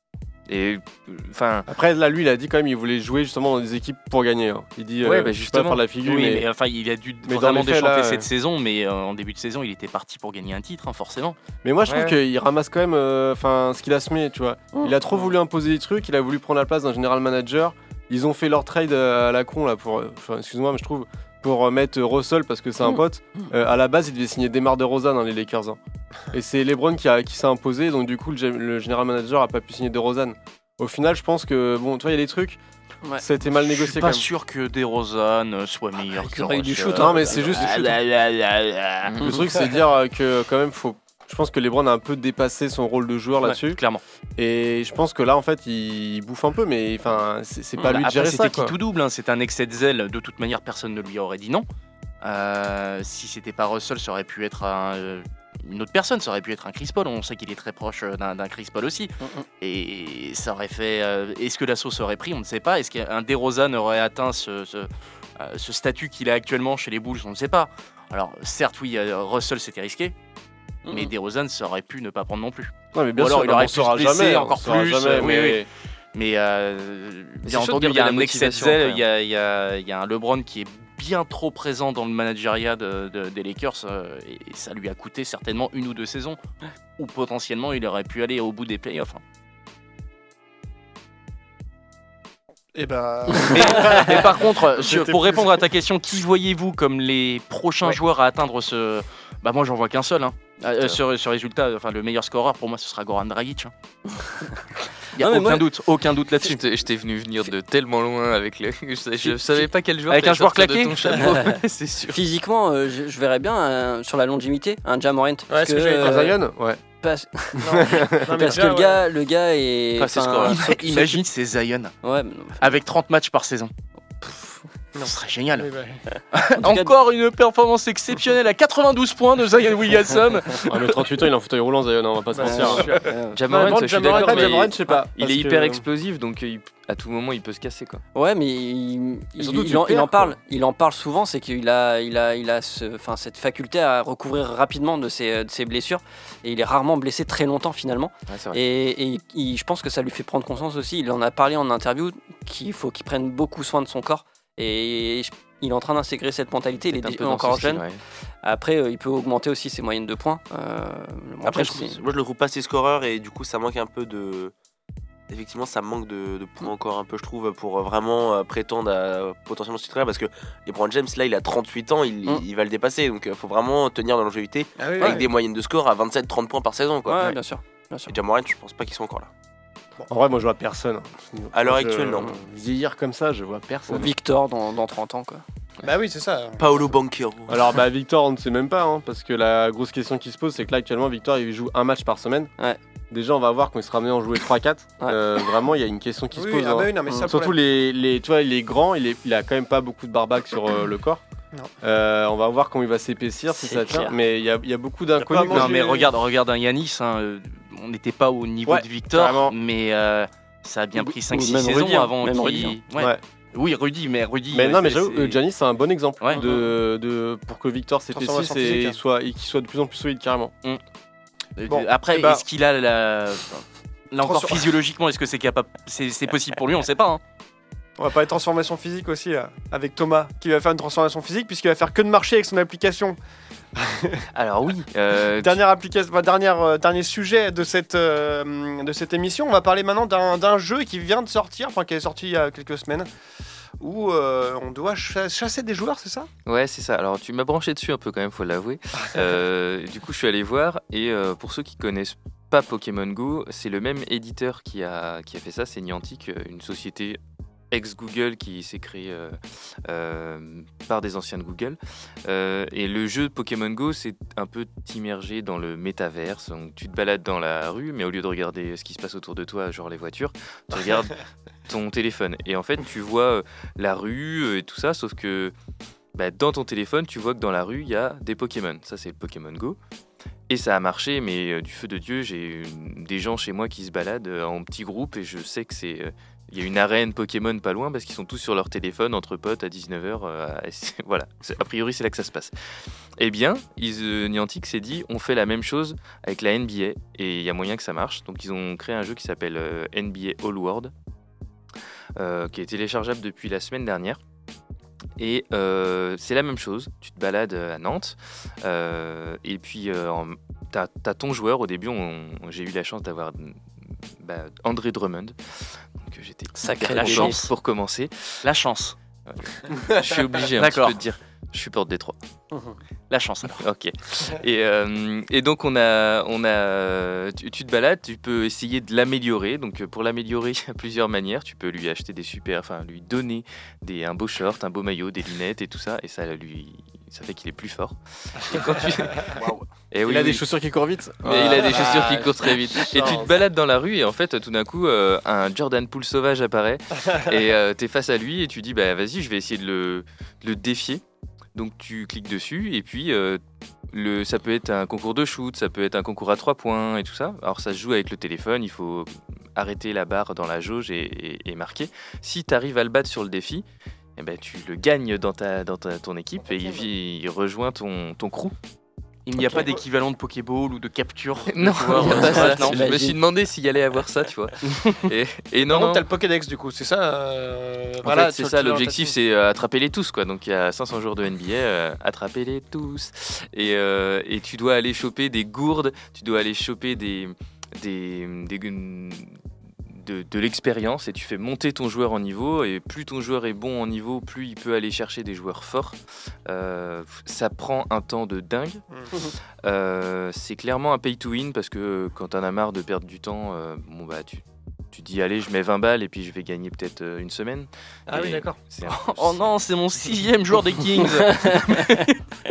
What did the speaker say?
Et euh, enfin, Après, là, lui, il a dit quand même, il voulait jouer justement dans des équipes pour gagner. hein. Il dit, Ouais, euh, bah, je suis pas justement. faire la figure, Oui, mais, mais Enfin, il a dû Mais dans vraiment les faits, là, déchanter euh, cette saison, mais euh, en début de saison, il était parti pour gagner un titre, hein, forcément. Mais moi, je Ouais. Mmh. trouve qu'il ramasse quand même euh, enfin, ce qu'il a semé, tu vois. Il a trop voulu imposer des trucs, il a voulu prendre la place d'un général manager. Ils ont fait leur trade euh, à la con, là, pour. euh, Enfin, excuse-moi, mais je trouve. Pour euh, mettre euh, Russell parce que c'est un Mmh. Mm. pote. Euh, à la base, il devait signer Demar de Rosa dans les Lakers. hein. Et c'est LeBron qui, a- qui s'est imposé, donc du coup, le, gé- le général manager a pas pu signer de Rosanne. Au final, je pense que, bon, tu vois, il y a des trucs. Ouais. Ça a été mal Je suis négocié quand pas même. sûr que DeRozan euh, soit meilleur que aurait eu Ah, du Russell. shoot, hein. Non, mais c'est juste du shoot. Ah, là, là, là, là. Mhm. Le truc, c'est de dire euh, que quand même, faut. Je pense que LeBron a un peu dépassé son rôle de joueur Ouais, là-dessus. Clairement. Et je pense que là, en fait, il bouffe un peu, mais enfin, c'est c'est pas Bah, lui de après, gérer ça. C'était qui tout double, hein, c'était un excès de zèle. De toute manière, personne ne lui aurait dit non. Euh, si c'était pas Russell, ça aurait pu être un, euh, une autre personne, ça aurait pu être un Chris Paul. On sait qu'il est très proche euh, d'un d'un Chris Paul aussi. Et ça aurait fait. euh, Est-ce que la sauce aurait pris On ne sait pas. Est-ce qu'un DeRozan aurait atteint ce, ce, euh, ce statut qu'il a actuellement chez les Bulls On ne sait pas. Alors, certes, oui, euh, Russell c'était risqué. Mais DeRozan, ça aurait pu ne pas prendre non plus. Mhm. Non, mais bien Ou alors, sûr, il on aurait pu se saura blesser jamais, on encore saura plus. jamais, euh, oui, mais- oui. Mais euh, Mais bien c'est chaud de entendu, il y a garder un la excès de motivation zèle, après, il y a, il y a- il y a un LeBron qui est bien trop présent dans le managériat de- de- des Lakers euh, et, et ça lui a coûté certainement une ou deux saisons où potentiellement il aurait pu aller au bout des playoffs. hein. Et bah. Mais, mais par contre, euh, sur- J'étais pour plus- répondre à ta question, qui voyez-vous comme les prochains joueurs à atteindre ce... Bah moi j'en vois qu'un seul. Hein. Euh, Putain. ce, ce résultat, enfin le meilleur scoreur pour moi ce sera Goran Dragic. Il n'y a Non, mais aucun moi- doute, aucun doute là-dessus. Je t'ai- je t'ai venu venir de tellement loin avec le. Je, sais- je savais pas quel joueur. Avec t'allais un joueur sortir de claqué ton chapeau. C'est sûr. Physiquement, euh, je, je verrais bien euh, sur la longémité un Jamorant. ce que j'allais dire. Zion Ouais. Parce, mais euh, parce déjà, que le gars, le gars est. Ah, c'est enfin, scoreur. sauf- sauf- Imagine, c'est Zion. Ouais, Avec 30 matchs par saison. Ce serait génial. bah. En tout cas, Encore une performance exceptionnelle à 92 points de Zion Williamson. Oh, Ah, mais 38 ans, il est en fauteuil roulant, Zion, hein, on va pas se Bah, mentir. bien sûr. hein. Jamorant, Jamorant, je suis d'accord, Jamorant, mais Jamorant, je sais pas. Il parce est que- hyper explosif, donc euh, il- à tout moment il peut se casser quoi. Ouais, mais il, Et il- surtout, il tu en, il perds, en parle. Il en parle souvent, c'est qu'il a, il a, il a ce- enfin, cette faculté à recouvrir rapidement de ses, de ses blessures, et il est rarement blessé très longtemps finalement. Ouais, c'est vrai. Et, et il- je pense que ça lui fait prendre conscience aussi. Il en a parlé en interview qu'il faut qu'il prenne beaucoup soin de son corps, et je- il est en train d'intégrer cette mentalité. Il est, un déjà peu dans encore ce style, jeune. ouais. Après, euh, il peut augmenter aussi ses moyennes de points. Euh, le mental, Après, je trouve- c'est- moi je le trouve pas assez scoreur et du coup ça manque un peu de. Effectivement, ça manque de, de Mm. points encore un peu, je trouve, pour euh, vraiment euh, prétendre à potentiellement ce titre-là. Parce que LeBron James, là, il a 38 ans, il, Mm. il va le dépasser. Donc, il faut vraiment tenir dans l'angélité Ah oui, avec ouais. des moyennes de score à 27-30 points par saison. Quoi. Ouais, bien sûr. Bien sûr. Et Jamorant, je pense pas qu'ils sont encore là. En vrai, moi, je vois personne. hein. À l'heure Je- actuelle, non. Vieillir comme ça, je vois personne. Victor dans, dans 30 ans quoi. Bah oui, c'est ça. Paolo Banquero. Alors, bah, Victor, on ne sait même pas, hein, parce que la grosse question qui se pose, c'est que là, actuellement, Victor, il joue un match par semaine. Déjà, on va voir quand il sera amené à en jouer 3-4. Euh, vraiment, il y a une question qui Oui, se pose. hein. ah bah oui, non, mais ça, Surtout, les, les- tu vois, il est grand, il, est- il a quand même pas beaucoup de barbac sur euh, le corps. Euh, on va voir comment il va s'épaissir si C'est ça tient. clair. Mais il y a, il y a beaucoup d'inconnus. Non, mais regarde, regarde un Yanis, hein, euh, on n'était pas au niveau Ouais, de Victor, carrément. mais euh, ça a bien Ou- pris ou 5-6 même saisons Rudy, hein, avant même qu'il- Rudy, hein. ouais. Ouais. Oui, Rudy, mais Rudy. Mais ouais, non, mais c'est- j'avoue, c'est- euh, Giannis, c'est un bon exemple Ouais. de, de- pour que Victor s'épaississe Transformation et physique, qu'il hein. soit, et qu'il soit de plus en plus solide carrément. Euh, Bon, Après, eh ben- est-ce qu'il a la. Là encore, Transfor- physiologiquement, est-ce que c'est capable C'est c'est possible pour lui, on sait pas. hein. On va parler de transformation physique aussi, là, avec Thomas, qui va faire une transformation physique, puisqu'il va faire que de marcher avec son application. Alors oui, euh, dernière application, enfin, dernière, euh, dernier sujet de cette, euh, de cette émission, on va parler maintenant d'un d'un jeu qui vient de sortir, enfin qui est sorti il y a quelques semaines, où euh, on doit cha- chasser des joueurs, c'est ça Ouais, c'est ça. Alors, tu m'as branché dessus un peu quand même, faut l'avouer. Euh, du coup, je suis allé voir. Et euh, pour ceux qui connaissent pas Pokémon Go, c'est le même éditeur qui a, qui a fait ça. C'est Niantic, euh, une société ex-Google qui s'est créée euh, euh, par des anciens de Google. Euh, et le jeu Pokémon Go, c'est un peu t'immerger dans le métaverse. Donc, tu te balades dans la rue, mais au lieu de regarder ce qui se passe autour de toi, genre les voitures, tu regardes ton téléphone. Et en fait, tu vois euh, la rue euh, et tout ça, sauf que bah, dans ton téléphone, tu vois que dans la rue, il y a des Pokémon. Ça, c'est le Pokémon Go. Et ça a marché, mais euh, du feu de Dieu, j'ai une- des gens chez moi qui se baladent euh, en petits groupes et je sais que c'est. euh, Il y a une arène Pokémon pas loin parce qu'ils sont tous sur leur téléphone entre potes à 19h. voilà, C'est- a priori, c'est là que ça se passe. Eh bien, ils, euh, Niantic s'est dit on fait la même chose avec la NBA et il y a moyen que ça marche. Donc, ils ont créé un jeu qui s'appelle euh, NBA All World euh, qui est téléchargeable depuis la semaine dernière. Et euh, c'est la même chose, tu te balades euh, à Nantes, euh, et puis euh, en- t'as as ton joueur, au début on- j'ai eu la chance d'avoir mm, bah, André Drummond, donc euh, j'étais Sacré hyper la content chance. pour commencer. La chance. Ouais. Je suis obligé un petit D'accord. peu de dire, je suis porte Détroit. La chance alors. Ok. Et, euh, et donc on a, on a, tu, tu te balades, tu peux essayer de l'améliorer. Donc euh, pour l'améliorer, il y a plusieurs manières. Tu peux lui acheter des super, enfin lui donner des, un beau short, un beau maillot, des lunettes et tout ça. Et ça lui, ça fait qu'il est plus fort. Et quand tu- Eh il oui, a oui. des chaussures qui courent vite. Mais il a des chaussures qui Ah, courent très vite. Et tu te balades dans la rue et en fait, tout d'un coup, euh, un Jordan Poole sauvage apparaît. Et tu t'es face à lui et tu dis, bah vas-y, je vais essayer de le, de le défier. Donc tu cliques dessus et puis euh, le, ça peut être un concours de shoot, ça peut être un concours à trois points et tout ça. Alors ça se joue avec le téléphone, il faut arrêter la barre dans la jauge et, et- et marquer. Si tu arrives à le battre sur le défi, eh ben, tu le gagnes dans, ta, dans ta- ton équipe et il, vit- il rejoint ton, ton crew. Il n'y a Ok. pas d'équivalent de Pokéball ou de capture. de Non, joueurs, il y a euh, pas ça. non. je me suis demandé s'il y allait avoir ça, tu vois. Et, et non, Par contre, non. t'as le Pokédex du coup, c'est ça euh, En voilà, fait, c'est sur ça lequel on l'objectif, t'a- c'est euh, attraper les tous quoi. Donc il y a 500 jours de NBA, euh, attraper les tous. Et, euh, et tu dois aller choper des gourdes, tu dois aller choper des des, des gun- de, de l'expérience et tu fais monter ton joueur en niveau et plus ton joueur est bon en niveau plus il peut aller chercher des joueurs forts Euh, ça prend un temps de dingue Mmh. Euh, c'est clairement un pay to win parce que quand t'en as marre de perdre du temps euh, bon bah tu tu dis allez je mets 20 balles et puis je vais gagner peut-être euh, une semaine Ah oui, Et d'accord. c'est un- Oh non, c'est mon sixième joueur des Kings.